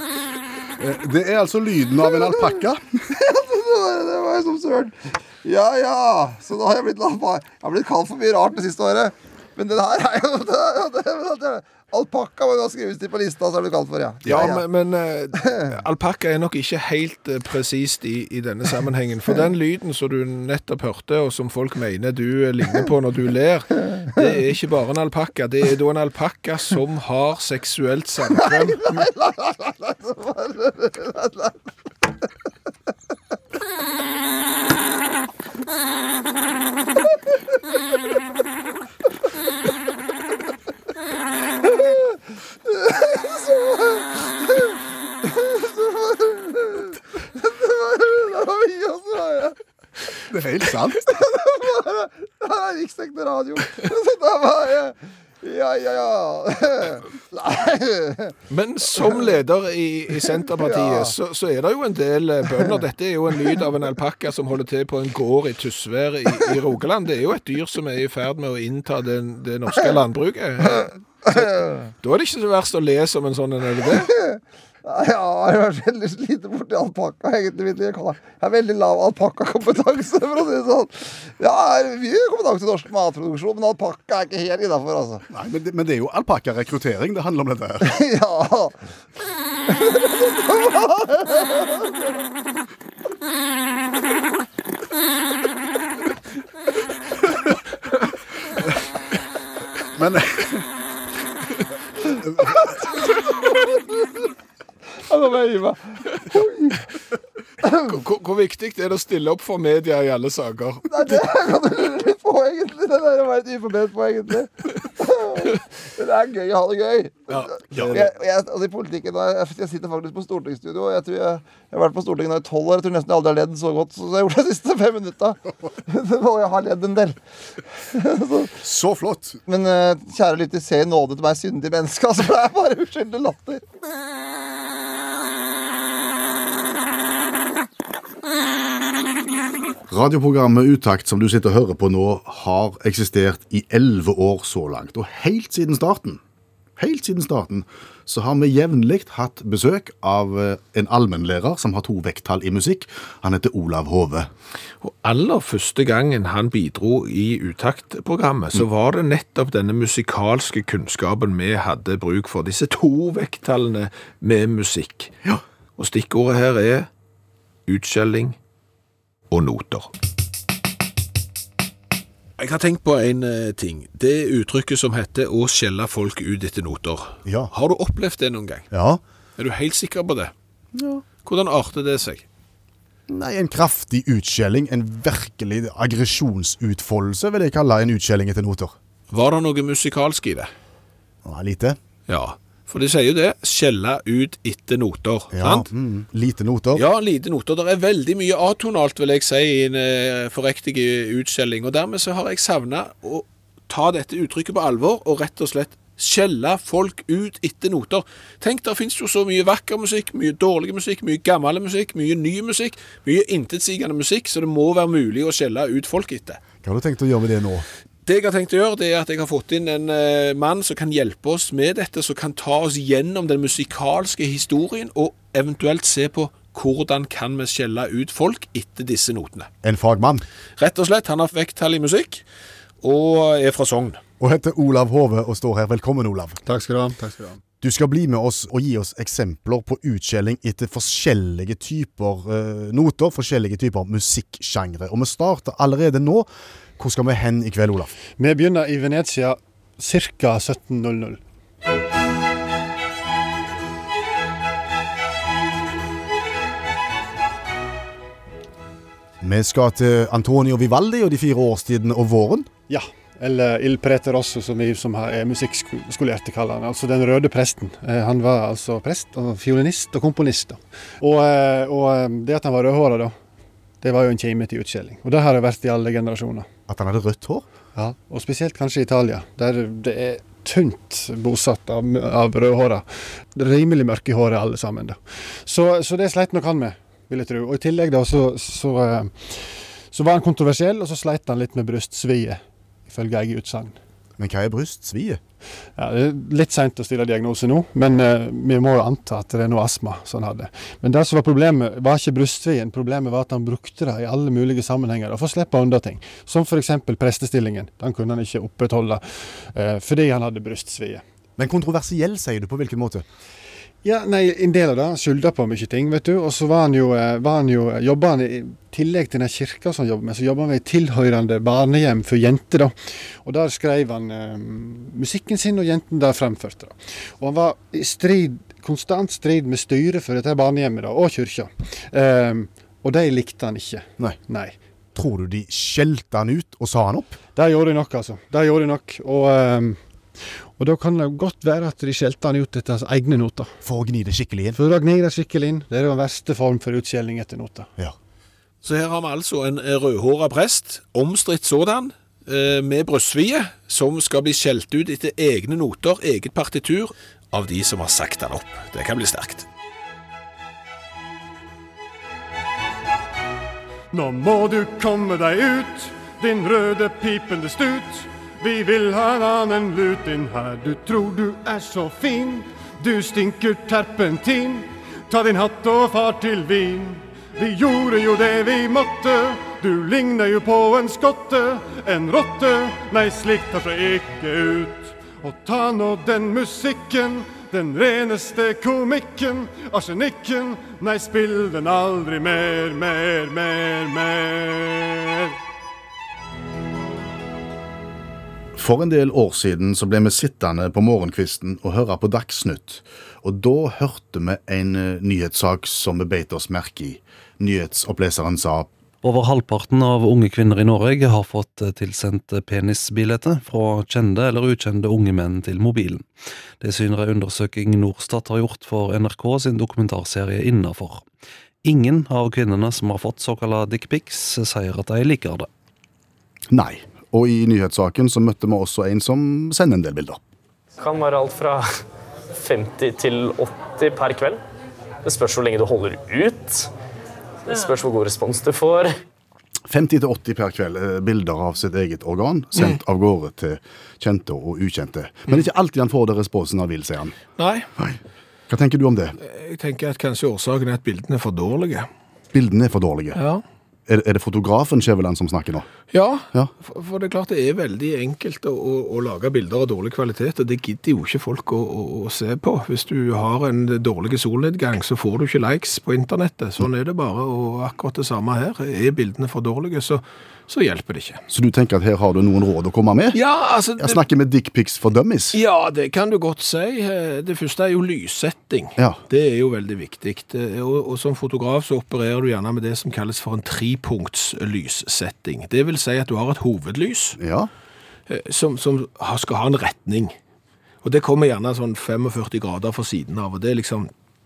Det er altså lyden av en alpakka. Det var jo som søren. Ja, ja. Så da har jeg blitt, jeg har blitt kalt for mye rart det siste året. Men det der er jo det, det, det, det, Alpakka må jo skrives til på lista, så er det kalt for, ja. Ja, men, men eh, alpakka er nok ikke helt uh, presist i, i denne sammenhengen. For den lyden som du nettopp hørte, og som folk mener du eh, ligner på når du ler, det er ikke bare en alpakka. Det er da en alpakka som har seksuelt samkvem. nei Nei, nei, å Det er helt sant. Det her er riksdekkende radio. Så var jeg Ja, ja, ja. Nei. Men som leder i, i Senterpartiet, Ja. så, så er det jo en del eh, bønder. Dette er jo en lyd av en alpakka som holder til på en gård i Tysvær i, i Rogaland. Det er jo et dyr som er i ferd med å innta det, det norske landbruket. Da er det ikke så verst å le som en sånn en, det? Ja, jeg har vært veldig lite borti alpakka, egentlig. Jeg har veldig lav alpakkakompetanse, for å si det sånn. Ja, jeg har mye kompetanse i norsk matproduksjon, men alpakka er ikke helt innafor, altså. Nei, men det, men det er jo alpakkarekruttering det handler om dette her. Ja. Men Ja, Nå må jeg gi meg. Hvor, hvor viktig er det å stille opp for media i alle saker? Nei, det kan du lure på, egentlig. Det der var et uforbedret på, egentlig. Men det er gøy å ha det gøy. Ja, Jeg, jeg, altså I politikken jeg, jeg sitter faktisk på stortingsstudio. Jeg tror jeg, jeg har vært på Stortinget nå i tolv år. Jeg tror nesten jeg aldri har ledd så godt som jeg har gjort de siste fem minutta. Og jeg har ledd en del. Så flott. Men eh, kjære lytter, se i nåde til meg syndige menneske. Altså, for det er bare uskyldig latter. Radioprogrammet Utakt som du sitter og hører på nå, har eksistert i elleve år så langt. Og helt siden starten, helt siden starten, så har vi jevnlig hatt besøk av eh, en allmennlærer som har to vekttall i musikk. Han heter Olav Hove. Og aller første gangen han bidro i Utakt-programmet, så var det nettopp denne musikalske kunnskapen vi hadde bruk for. Disse to vekttallene med musikk. Ja. Og stikkordet her er utskjelling og noter. Jeg har tenkt på en eh, ting. Det uttrykket som heter å skjelle folk ut etter noter. Ja. Har du opplevd det noen gang? Ja. Er du helt sikker på det? Ja. Hvordan arter det seg? Nei, en kraftig utskjelling, en virkelig aggresjonsutfoldelse, vil jeg kalle en utskjelling etter noter. Var det noe musikalsk i det? Ja, lite. Ja, for de sier jo det. Skjelle ut etter noter. Ja, sant? mm, lite noter. Ja, lite noter. Det er veldig mye atonalt, vil jeg si, i en eh, forriktig utskjelling. Og dermed så har jeg savna å ta dette uttrykket på alvor, og rett og slett skjelle folk ut etter noter. Tenk, der finnes jo så mye vakker musikk, mye dårlig musikk, mye gammel musikk, mye ny musikk, mye intetsigende musikk, så det må være mulig å skjelle ut folk etter. Hva har du tenkt å gjøre med det nå? Det jeg har tenkt å gjøre, det er at jeg har fått inn en eh, mann som kan hjelpe oss med dette, som kan ta oss gjennom den musikalske historien, og eventuelt se på hvordan kan vi skjelle ut folk etter disse notene. En fagmann. Rett og slett, han har vekttall i musikk, og er fra Sogn. Og heter Olav Hove og står her. Velkommen, Olav. Takk skal du ha. Takk skal du ha. Du skal bli med oss og gi oss eksempler på utskjelling etter forskjellige typer eh, noter, forskjellige typer musikksjangre. Og vi starter allerede nå. Hvor skal vi hen i kveld, Olav? Vi begynner i Venezia ca. 17.00. Vi skal til Antonio Vivaldi og de fire årstidene og våren. Ja. Eller Il Preter også, som vi som er musikkskolerte kaller han. Altså den røde presten. Eh, Han var altså prest og fiolinist og komponist. Og, eh, og eh, det at han var rødhåra, da, det var jo en kime til utskjelling. Og det har det vært i alle generasjoner. At han hadde rødt hår. Ja, og spesielt kanskje i Italia, der det er tynt bosatt av, av rødhåra. Rimelig mørke i håret alle sammen. da. Så, så det sleit nok han med, vil jeg tro. Og i tillegg da, så, så, så var han kontroversiell, og så sleit han litt med brystsvie, ifølge eget utsagn. Men hva er brystsvie? Ja, det er litt seint å stille diagnose nå, men uh, vi må jo anta at det er noe astma som han hadde. Men det som var problemet, var ikke brystsvien. Problemet var at han brukte det i alle mulige sammenhenger for å slippe unna ting. Som f.eks. prestestillingen. Den kunne han ikke opprettholde uh, fordi han hadde brystsvie. Men kontroversiell, sier du. På hvilken måte? Ja, nei, En del av det skylda på mye ting, vet du. Og så var han jo, eh, var han jo jobba han i tillegg til den kirka som han jobber med, så jobba han ved et tilhørende barnehjem for jenter. da. Og der skrev han eh, musikken sin, og jentene der fremførte det. Og han var i strid, konstant strid med styret for dette barnehjemmet da, og kyrkja. Eh, og de likte han ikke. Nei. Nei. Tror du de skjelte han ut og sa han opp? Det gjorde de nok, altså. Det gjorde de nok. Og, eh, og da kan det godt være at de skjelte han ut etter hans egne noter. For å gni det skikkelig inn? For å gni det skikkelig inn. Det er den verste form for utskjelling etter noter. Ja. Så her har vi altså en rødhåra prest, omstridt sådan, eh, med brystsvie, som skal bli skjelt ut etter egne noter, eget partitur, av de som har sagt han opp. Det kan bli sterkt. Nå må du komme deg ut, din røde pipende stut. Vi vil ha en annen lut inn her, du tror du er så fin. Du stinker terpentin, ta din hatt og far til Wien. Vi gjorde jo det vi måtte, du ligner jo på en skotte, en rotte. Nei, slikt tar seg ikke ut. Og ta nå den musikken, den reneste komikken, arsenikken. Nei, spill den aldri mer, mer, mer, mer. For en del år siden så ble vi sittende på morgenkvisten og høre på Dagsnytt. Og da hørte vi en eh, nyhetssak som vi beit oss merke i. Nyhetsoppleseren sa Over halvparten av unge kvinner i Norge har fått eh, tilsendt penisbilder fra kjente eller ukjente unge menn til mobilen. Det syner en undersøking Norstat har gjort for NRK sin dokumentarserie Innafor. Ingen av kvinnene som har fått såkalla dickpics, sier at de liker det. nei. Og i nyhetssaken så møtte vi også en som sender en del bilder. Det kan være alt fra 50 til 80 per kveld. Det spørs hvor lenge du holder ut. Det spørs hvor god respons du får. 50-80 per kveld eh, bilder av sitt eget organ, sendt av gårde til kjente og ukjente. Men ikke alltid han får det responsen han vil, sier han. Nei, Nei. Hva tenker du om det? jeg tenker at kanskje årsaken er at bildene er for dårlige. Bildene er for dårlige. Ja. Er, er det fotografen Skjæveland som snakker nå? Ja, Ja. for, det er klart det er veldig enkelt å, å, å lage bilder av dårlig kvalitet, og det gidder jo ikke folk å, å se på. Hvis du har en dårlig solnedgang, så får du ikke likes på internettet. Sånn er det bare, og akkurat det samme her. Er bildene for dårlige, så, så hjelper det ikke. Så du tenker at her har du noen råd å komme med? Ja, altså... Jeg snakker med dickpics for dummies. Ja, det kan du godt si. Eh, Det første er jo lyssetting. Ja. Det er jo veldig viktig. Og, og som fotograf så opererer du gjerne med det som kalles for en trepunkts lyssetting. Det vil si at du har et hovedlys Ja. eh, som, som skal ha en retning. Og det kommer gjerne sånn 45 grader fra siden av, og det er liksom